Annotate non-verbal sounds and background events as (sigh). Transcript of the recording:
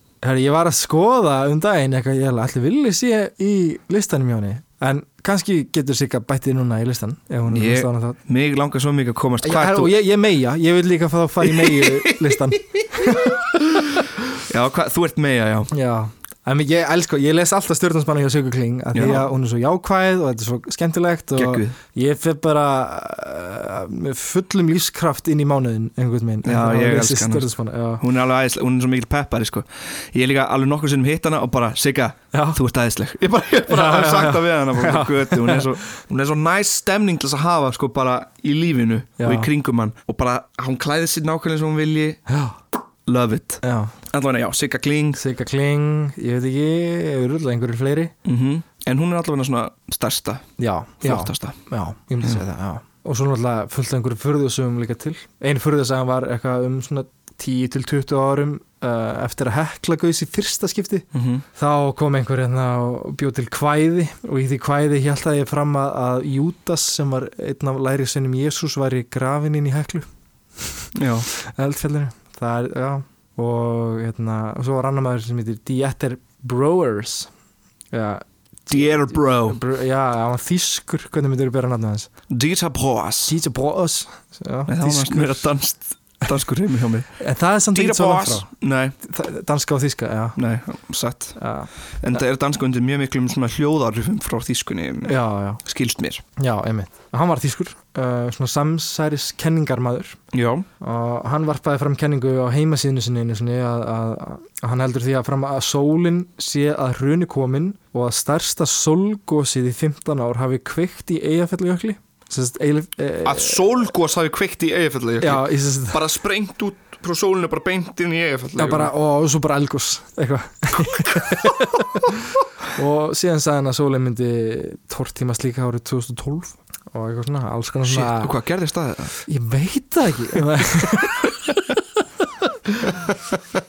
Herri, ég var að skoða um daginn eitthvað ég held að allir villi sé í listanum hjá henni en kannski getur sig að bætti núna í listan ef hún Ég- Mm, er hlusta á hana þá Mig langar svo mikið að komast Ég, Hvað ert herri, þú- og ég, ég meia, ég vil líka fá að (laughs) fara í meiu listan Já, hvað, þú ert meja, já Já, en ég elsko, ég les alltaf stjórnansmanna hjá Sigur Kling að því Já. að hún er svo jákvæð og þetta er svo skemmtilegt og Geggjuð. ég fyrir bara uh, með fullum lífskraft inn í mánuðin einhvern veginn Já, ég elska hana. hana Já, hún er alveg æðisleg, hún er svo mikil peppari sko. ég er líka alveg nokkur sinnum hitt hana og bara Sigga, Já. þú ert æðisleg ég bara, ég bara Já, hef já, sagt já. það við hana bara, götu, hún er svo, hún er svo næs stemning til þess að hafa sko bara í lífinu Já. og í kringum hann og bara hún klæðir sér nákvæmlega sem hún vilji já, love it, já. allavega já, Sigga Kling Sigga Kling, ég veit ekki, ég er rullega einhverjir fleiri mm en hún er allavega svona stærsta Já, já. flottasta, Já, ég myndi segja það, já. Og svo náttúrulega fullt af einhverjum furðusögum líka til. Einu furðusagan var eitthvað um svona 10 til 20 árum uh, eftir að hekla gauðs í fyrsta skipti. mm Þá kom einhver hérna og bjóð til kvæði og í því kvæði hjælt að ég fram að, að Júdas sem var einn af læri sinum Jésús var í grafin inn í heklu, já, eldfjallinu. Það er, já, og hérna, og svo var annar maður sem heitir Dieter Browers. Já, dear bro br já, hann var þýskur, hvernig myndir þú bera nafnum hans? Dita Bros Dieter Browers. Já, Nei, það var næst meira danst danskur heimi hjá mig En það er samt Dita ekki svo langt Bros, frá nei, Það- Danska og þíska, já nei, satt Já, En það er dansku undir mjög miklum svona hljóðarrufum frá þýskunni, já, já, skilst mér. já einmitt Hann var þýskur, uh, svona samsæris kenningarmaður Já. og hann varpaði fram kenningu á heimasíðinu sinni einu sinni að, að, að hann heldur því að fram að sólin sé að hruni komin og að stærsta sólgósið í 15 ár hafi kveikt í eigafelljökli Sest, eilif, e, Að sólgós hafi kveikt í eigafellagi. Já, ég sést Bara sprengt út frá sólinu, bara beint inn í eigafellagi. Já, bara, og svo bara algos eitthvað og síðan sagði hann að sólinn myndi tortímast líka árið 2012 og eitthvað svona, alls konar Shit, og svona hvað gerðist það það? ég veit það ekki (laughs)